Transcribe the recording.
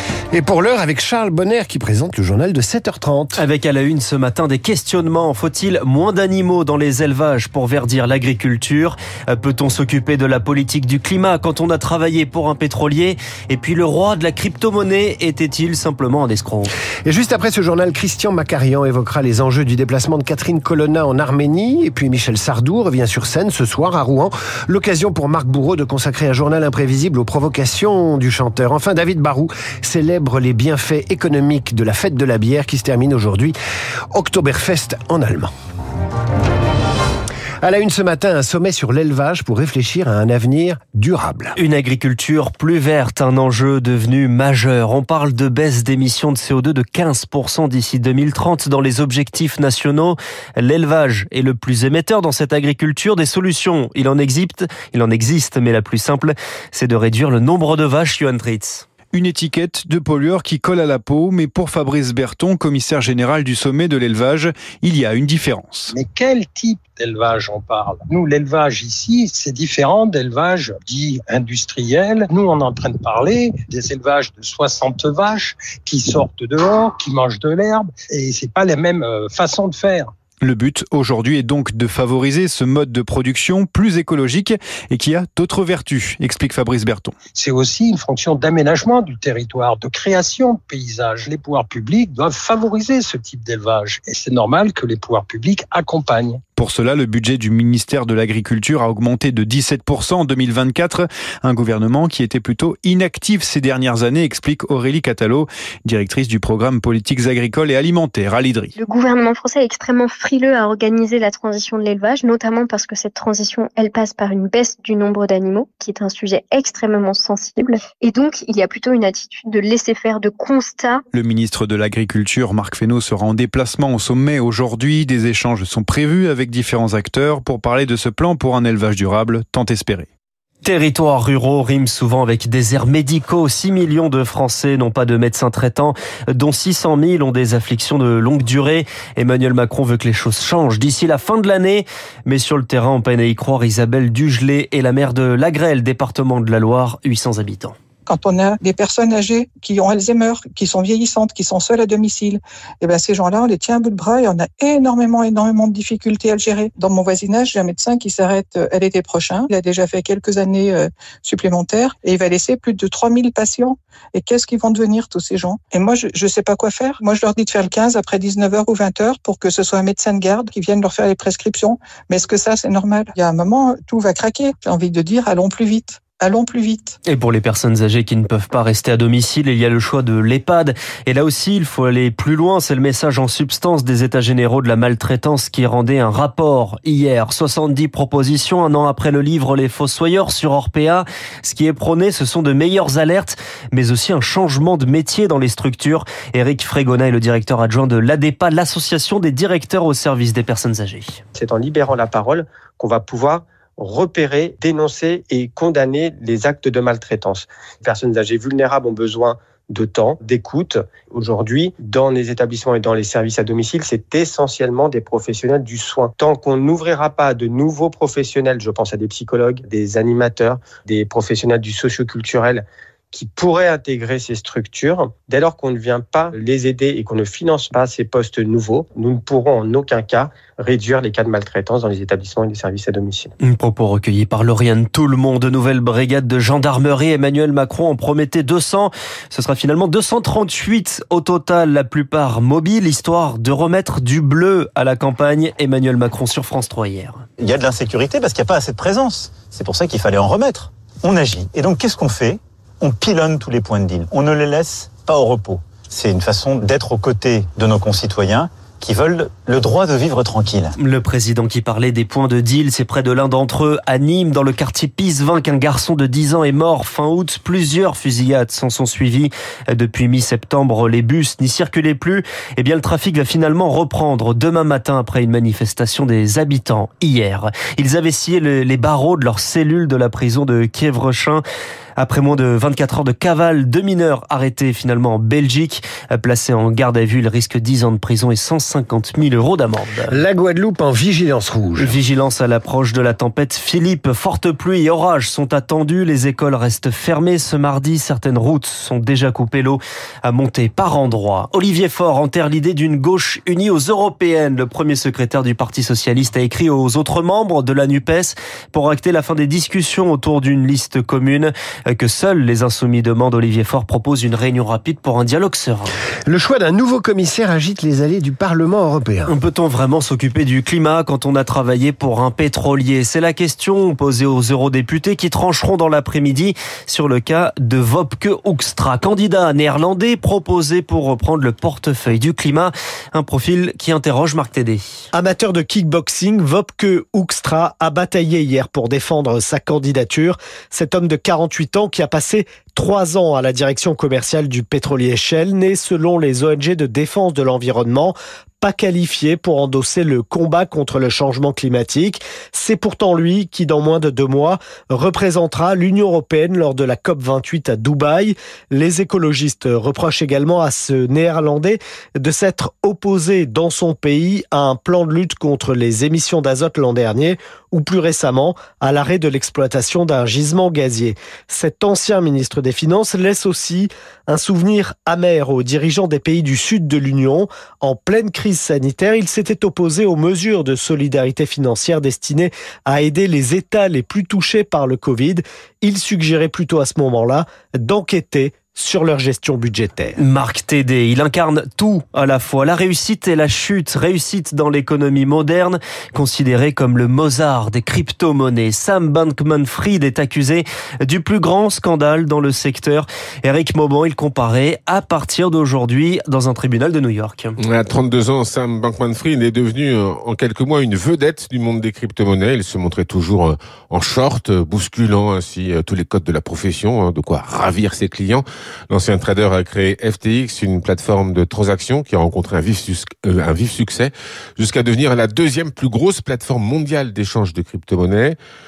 Et pour l'heure, avec Charles Bonner qui présente le journal de 7h30. Avec à la une ce matin des questionnements. Faut-il moins d'animaux dans les élevages pour verdir l'agriculture? Peut-on s'occuper de la politique du climat quand on a travaillé pour un pétrolier? Et puis le roi de la crypto-monnaie était-il simplement un escroc? Et juste après ce journal, Christian Macarian évoquera les enjeux du déplacement de Catherine Colonna en Arménie. Et puis Michel Sardou revient sur scène ce soir à Rouen. L'occasion pour Marc Bourreau de consacrer un journal imprévisible aux provocations du chanteur. Enfin, David Barou célèbre les bienfaits économiques de la fête de la bière qui se termine aujourd'hui, Oktoberfest en allemand. À la une ce matin, un sommet sur l'élevage pour réfléchir à un avenir durable. Une agriculture plus verte, un enjeu devenu majeur. On parle de baisse d'émissions de CO2 de 15% d'ici 2030 dans les objectifs nationaux. L'élevage est le plus émetteur dans cette agriculture. Des solutions, il en existe, mais la plus simple, c'est de réduire le nombre de vaches, Johan Tritz une étiquette de pollueur qui colle à la peau, mais pour Fabrice Berton, commissaire général du sommet de l'élevage, il y a une différence. Mais quel type d'élevage on parle? Nous, l'élevage ici, c'est différent d'élevage dit industriel. Nous, on est en train de parler des élevages de 60 vaches qui sortent dehors, qui mangent de l'herbe, et c'est pas la même euh, façon de faire. Le but aujourd'hui est donc de favoriser ce mode de production plus écologique et qui a d'autres vertus, explique Fabrice Berton. C'est aussi une fonction d'aménagement du territoire, de création de paysages. Les pouvoirs publics doivent favoriser ce type d'élevage et c'est normal que les pouvoirs publics accompagnent. Pour cela, le budget du ministère de l'Agriculture a augmenté de 17% en 2024. Un gouvernement qui était plutôt inactif ces dernières années, explique Aurélie Catalo, directrice du programme politiques agricoles et alimentaires à l'IDRI. Le gouvernement français est extrêmement frileux à organiser la transition de l'élevage, notamment parce que cette transition, elle passe par une baisse du nombre d'animaux, qui est un sujet extrêmement sensible. Et donc, il y a plutôt une attitude de laisser faire, de constat. Le ministre de l'Agriculture, Marc Fesneau, sera en déplacement au sommet aujourd'hui. Des échanges sont prévus avec différents acteurs pour parler de ce plan pour un élevage durable tant espéré. Territoires ruraux riment souvent avec déserts médicaux. 6 millions de Français n'ont pas de médecin traitant, dont 600 000 ont des afflictions de longue durée. Emmanuel Macron veut que les choses changent d'ici la fin de l'année. Mais sur le terrain, on peine à y croire. Isabelle Dugelet est la maire de Lagrelle, département de la Loire, 800 habitants quand on a des personnes âgées qui ont Alzheimer, qui sont vieillissantes, qui sont seules à domicile, et eh ben ces gens-là, on les tient à bout de bras et on a énormément, énormément de difficultés à le gérer. Dans mon voisinage, j'ai un médecin qui s'arrête euh, à l'été prochain. Il a déjà fait quelques années euh, supplémentaires et il va laisser plus de 3000 patients. Et qu'est-ce qu'ils vont devenir tous ces gens? Et moi, je ne sais pas quoi faire. Moi, je leur dis de faire le 15 après 19h ou 20h pour que ce soit un médecin de garde qui vienne leur faire les prescriptions. Mais est-ce que ça, c'est normal? Il y a un moment, tout va craquer. J'ai envie de dire, allons plus vite allons plus vite. Et pour les personnes âgées qui ne peuvent pas rester à domicile, il y a le choix de l'EHPAD. Et là aussi, il faut aller plus loin. C'est le message en substance des États généraux de la maltraitance qui rendait un rapport hier. 70 propositions un an après le livre Les Fossoyeurs sur Orpea. Ce qui est prôné, ce sont de meilleures alertes, mais aussi un changement de métier dans les structures. Eric Frégona est le directeur adjoint de l'ADEPA, l'association des directeurs au service des personnes âgées. C'est en libérant la parole qu'on va pouvoir repérer, dénoncer et condamner les actes de maltraitance. Les personnes âgées vulnérables ont besoin de temps, d'écoute. Aujourd'hui, dans les établissements et dans les services à domicile, c'est essentiellement des professionnels du soin. Tant qu'on n'ouvrira pas de nouveaux professionnels, je pense à des psychologues, des animateurs, des professionnels du socioculturel, qui pourraient intégrer ces structures. Dès lors qu'on ne vient pas les aider et qu'on ne finance pas ces postes nouveaux, nous ne pourrons en aucun cas réduire les cas de maltraitance dans les établissements et les services à domicile. Un propos recueilli par Lauriane Tout le monde, nouvelle brigade de gendarmerie. Emmanuel Macron en promettait 200. Ce sera finalement 238 au total, la plupart mobiles, histoire de remettre du bleu à la campagne. Emmanuel Macron sur France 3 hier. Il y a de l'insécurité parce qu'il n'y a pas assez de présence. C'est pour ça qu'il fallait en remettre. On agit. Et donc, qu'est-ce qu'on fait? On pilonne tous les points de deal. On ne les laisse pas au repos. C'est une façon d'être aux côtés de nos concitoyens qui veulent le droit de vivre tranquille. Le président qui parlait des points de deal, c'est près de l'un d'entre eux, à Nîmes, dans le quartier Pisevin, qu'un garçon de 10 ans est mort fin août. Plusieurs fusillades s'en sont suivies. Depuis mi-septembre, les bus n'y circulaient plus. Eh bien, le trafic va finalement reprendre demain matin après une manifestation des habitants hier. Ils avaient scié les barreaux de leur cellule de la prison de Kievrechin Après moins de 24 heures de cavale, deux mineurs arrêtés finalement en Belgique. Placés en garde à vue, ils risquent 10 ans de prison et 150 000 euros d'amende. La Guadeloupe en vigilance rouge. Vigilance à l'approche de la tempête Philippe. Forte pluie et orages sont attendus. Les écoles restent fermées ce mardi. Certaines routes sont déjà coupées. L'eau a monté par endroits. Olivier Faure enterre l'idée d'une gauche unie aux européennes. Le premier secrétaire du Parti socialiste a écrit aux autres membres de la NUPES pour acter la fin des discussions autour d'une liste commune que seuls les insoumis demandent. Olivier Faure propose une réunion rapide pour un dialogue serein. Le choix d'un nouveau commissaire agite les allées du Parlement européen. Peut-on vraiment s'occuper du climat quand on a travaillé pour un pétrolier? C'est la question posée aux eurodéputés qui trancheront dans l'après-midi sur le cas de Wopke Hoekstra, candidat néerlandais proposé pour reprendre le portefeuille du climat. Un profil qui interroge Marc Tédé. Amateur de kickboxing, Wopke Hoekstra a bataillé hier pour défendre sa candidature. Cet homme de 48 ans qui a passé trois ans à la direction commerciale du pétrolier Shell, né selon les ONG de défense de l'environnement qualifié pour endosser le combat contre le changement climatique. C'est pourtant lui qui, dans moins de deux mois, représentera l'Union européenne lors de la COP28 à Dubaï. Les écologistes reprochent également à ce Néerlandais de s'être opposé dans son pays à un plan de lutte contre les émissions d'azote l'an dernier ou plus récemment à l'arrêt de l'exploitation d'un gisement gazier. Cet ancien ministre des Finances laisse aussi un souvenir amer aux dirigeants des pays du sud de l'Union. En pleine crise sanitaire, il s'était opposé aux mesures de solidarité financière destinées à aider les États les plus touchés par le Covid. Il suggérait plutôt à ce moment-là d'enquêter sur leur gestion budgétaire. Marc Tédé, il incarne tout à la fois, la réussite et la chute, réussite dans l'économie moderne, considéré comme le Mozart des crypto-monnaies. Sam Bankman-Fried est accusé du plus grand scandale dans le secteur. Eric Mauban, il comparait à partir d'aujourd'hui dans un tribunal de New York. À 32 ans, Sam Bankman-Fried est devenu euh, en quelques mois une vedette du monde des crypto-monnaies. Il se montrait toujours euh, en short, euh, bousculant ainsi tous les codes de la profession, hein, de quoi ravir ses clients. L'ancien trader a créé FTX, une plateforme de transactions qui a rencontré un vif, euh, un vif succès, jusqu'à devenir la deuxième plus grosse plateforme mondiale d'échange de crypto-monnaies